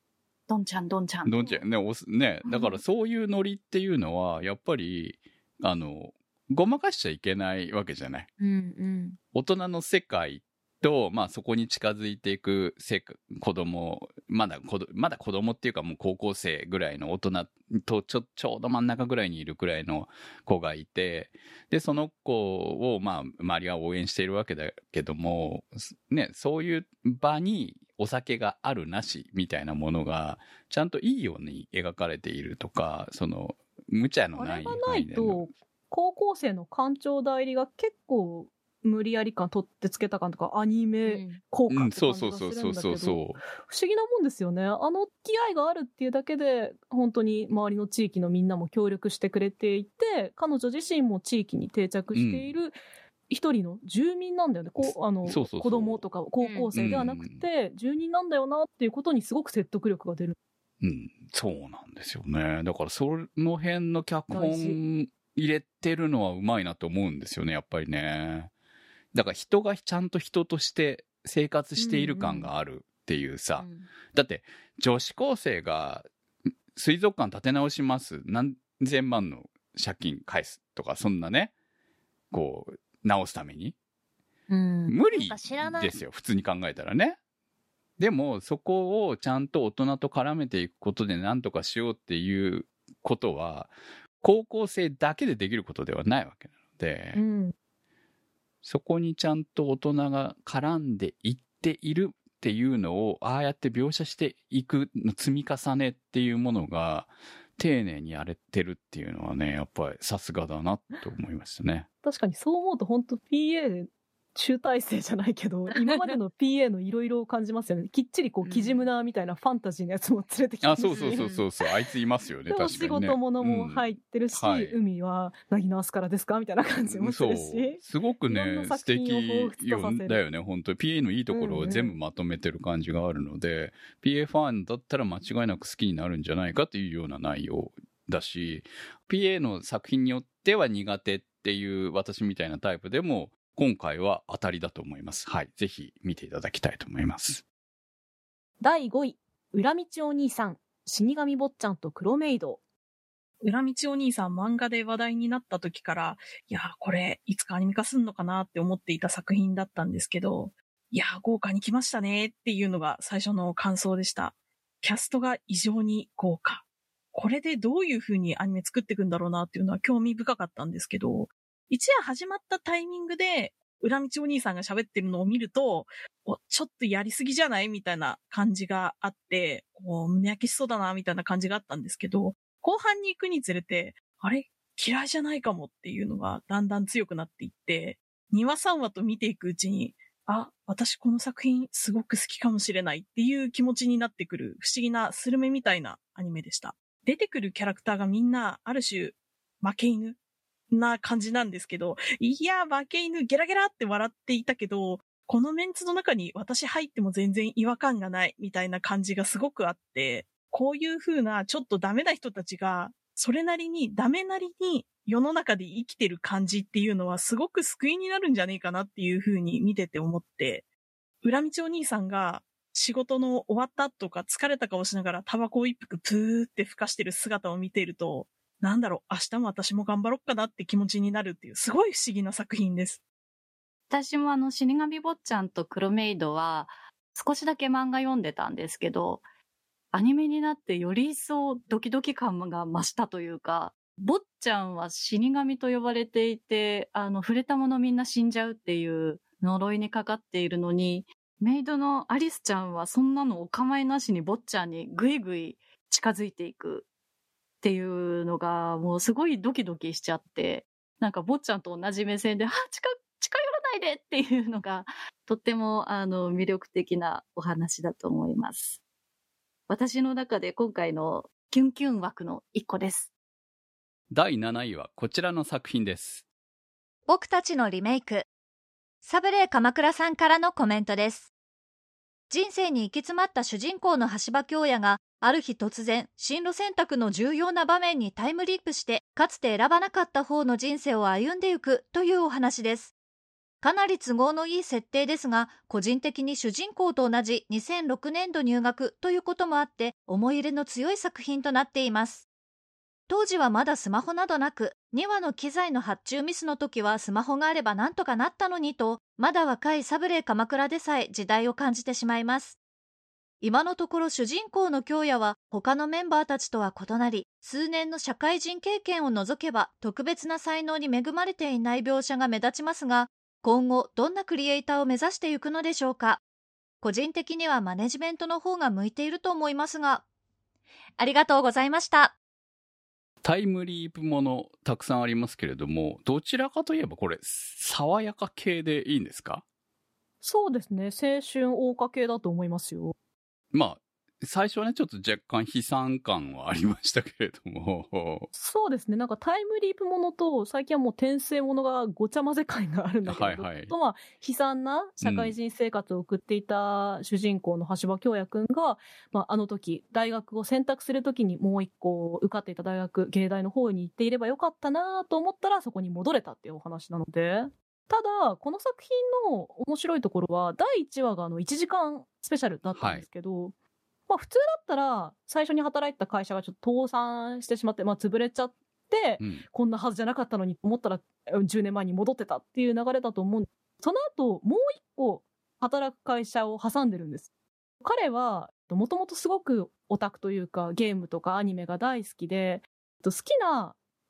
どんちゃんどんちゃん。どんちゃんね、おすね、だからそういうノリっていうのは、やっぱり、あの、ごまかしちゃいけないわけじゃない？うんうん。大人の世界と、まあそこに近づいていくせ子供、まだ子ど、まだ子供っていうかもう高校生ぐらいの大人とちょ、ちょうど真ん中ぐらいにいるくらいの子がいて、で、その子を、まあ、周りは応援しているわけだけども、ね、そういう場にお酒があるなしみたいなものが、ちゃんといいように描かれているとか、その、無茶のないあれがないと、高校生の館長代理が結構無理やり感取ってつけた感とか、アニメ効果うん、ってそう感じがするんだけど、そうそうそうそうそう。不思議なもんですよね。あの気合があるっていうだけで、本当に周りの地域のみんなも協力してくれていて、彼女自身も地域に定着している一人の住民なんだよね。こうあのそうそうそう子供とか高校生ではなくて、住人なんだよなっていうことにすごく説得力が出る。うん、そうなんですよね。だからその辺の脚大本入れてるのはうまいなと思うんですよね、やっぱりね。だから人がちゃんと人として生活している感があるっていうさ。だって女子高生が水族館建て直します。何千万の借金返すとか、そんなね、こう、直すために。うん。無理ですよ、普通に考えたらね。でも、そこをちゃんと大人と絡めていくことで何とかしようっていうことは、高校生だけでできることではないわけなので、うん。そこにちゃんと大人が絡んでいっているっていうのを、ああやって描写していくの積み重ねっていうものが、丁寧にやれてるっていうのはね、やっぱりさすがだなと思いましたね。確かにそう思うと本当 PA 集大成じゃないけど、今までの PA のいろいろを感じますよね。きっちりこう、キジムナーみたいなファンタジーのやつも連れてきて。あ、そうそうそうそうそう、あいついますよね、確かにね。事物もうん。入ってるし、はい。海はなぎのアスからですかみたいな感じもすそうるし。。すごくいろんねな、素敵作品を彷彿とさせる。だよね、本当 PA のいいところを全部まとめてる感じがあるので、PA ファンだったら間違いなく好きになるん。じゃないかというような内容だし、PA の作品によっては苦手っていう私みたいなタイプでも、今回は当たりだと思います。はい。ぜひ見ていただきたいと思います。第5位、裏道お兄さん、死神坊ちゃんと黒メイド。裏道お兄さん漫画で話題になった時から、いやー、これ、いつかアニメ化すんのかなって思っていた作品だったんですけど、いやー、豪華に来ましたねっていうのが最初の感想でした。キャストが異常に豪華。これでどういう風にアニメ作っていくんだろうなっていうのは興味深かったんですけど、一夜始まったタイミングで、裏道お兄さんが喋ってるのを見ると、ちょっとやりすぎじゃないみたいな感じがあって、こう、胸焼けしそうだな、みたいな感じがあったんですけど、後半に行くにつれて、あれ？嫌いじゃないかもっていうのがだんだん強くなっていって、2話3話と見ていくうちに、あ、私この作品すごく好きかもしれないっていう気持ちになってくる不思議なスルメみたいなアニメでした。出てくるキャラクターがみんなある種負け犬な感じなんですけど、いや、負け犬ゲラゲラって笑っていたけど、このメンツの中に私入っても全然違和感がないみたいな感じがすごくあって、こういう風なちょっとダメな人たちが、それなりにダメなりに世の中で生きてる感じっていうのはすごく救いになるんじゃねえかなっていう風に見てて思って、裏道お兄さんが仕事の終わったとか疲れた顔しながらタバコを一服プーって吹かしてる姿を見てると、なんだろう、明日も私も頑張ろっかなって気持ちになるっていう、すごい不思議な作品です。私もあの、死神坊ちゃんと黒メイドは、少しだけ漫画読んでたんですけど、アニメになってより一層ドキドキ感が増したというか、坊ちゃんは死神と呼ばれていて、あの、触れた者みんな死んじゃうっていう呪いにかかっているのに、メイドのアリスちゃんはそんなのお構いなしに坊ちゃんにぐいぐい近づいていくっていうのが、もうすごいドキドキしちゃって、なんか坊ちゃんと同じ目線で、あ、近、近寄らないでっていうのが、とっても、あの、魅力的なお話だと思います。私の中で今回のキュンキュン枠の一個です。第7位はこちらの作品です。僕たちのリメイク。サブレー鎌倉さんからのコメントです。人生に行き詰まった主人公の橋場京也が、ある日突然、進路選択の重要な場面にタイムリープして、かつて選ばなかった方の人生を歩んでいくというお話です。かなり都合のいい設定ですが、個人的に主人公と同じ2006年度入学ということもあって、思い入れの強い作品となっています。当時はまだスマホなどなく、2話の機材の発注ミスの時はスマホがあればなんとかなったのにと、まだ若いサブレー鎌倉でさえ時代を感じてしまいます。今のところ主人公の京也は他のメンバーたちとは異なり、数年の社会人経験を除けば特別な才能に恵まれていない描写が目立ちますが、今後どんなクリエイターを目指していくのでしょうか。個人的にはマネジメントの方が向いていると思いますが、ありがとうございました。タイムリープものたくさんありますけれども、どちらかといえばこれ、爽やか系でいいんですか？そうですね。青春謳歌系だと思いますよ。まあ、最初はね、ちょっと若干悲惨感はありましたけれども、そうですね。なんかタイムリープものと、最近はもう転生ものがごちゃ混ぜ感があるんだけど、はいはい。とまあ、悲惨な社会人生活を送っていた主人公の橋場京也くんが、まあ、あの時、大学を選択するときにもう一個受かっていた大学、芸大の方に行っていればよかったなと思ったら、そこに戻れたっていうお話なので、ただ、この作品の面白いところは、第1話があの1時間スペシャルだったんですけど、まあ普通だったら、最初に働いてた会社がちょっと倒産してしまって、まあ潰れちゃって、うん。こんなはずじゃなかったのにと思ったら、うん10年前に戻ってたっていう流れだと思うん。その後、もう一個働く会社を挟んでるんです。彼は、もともとすごくオタクというか、ゲームとかアニメが大好きで、好きな、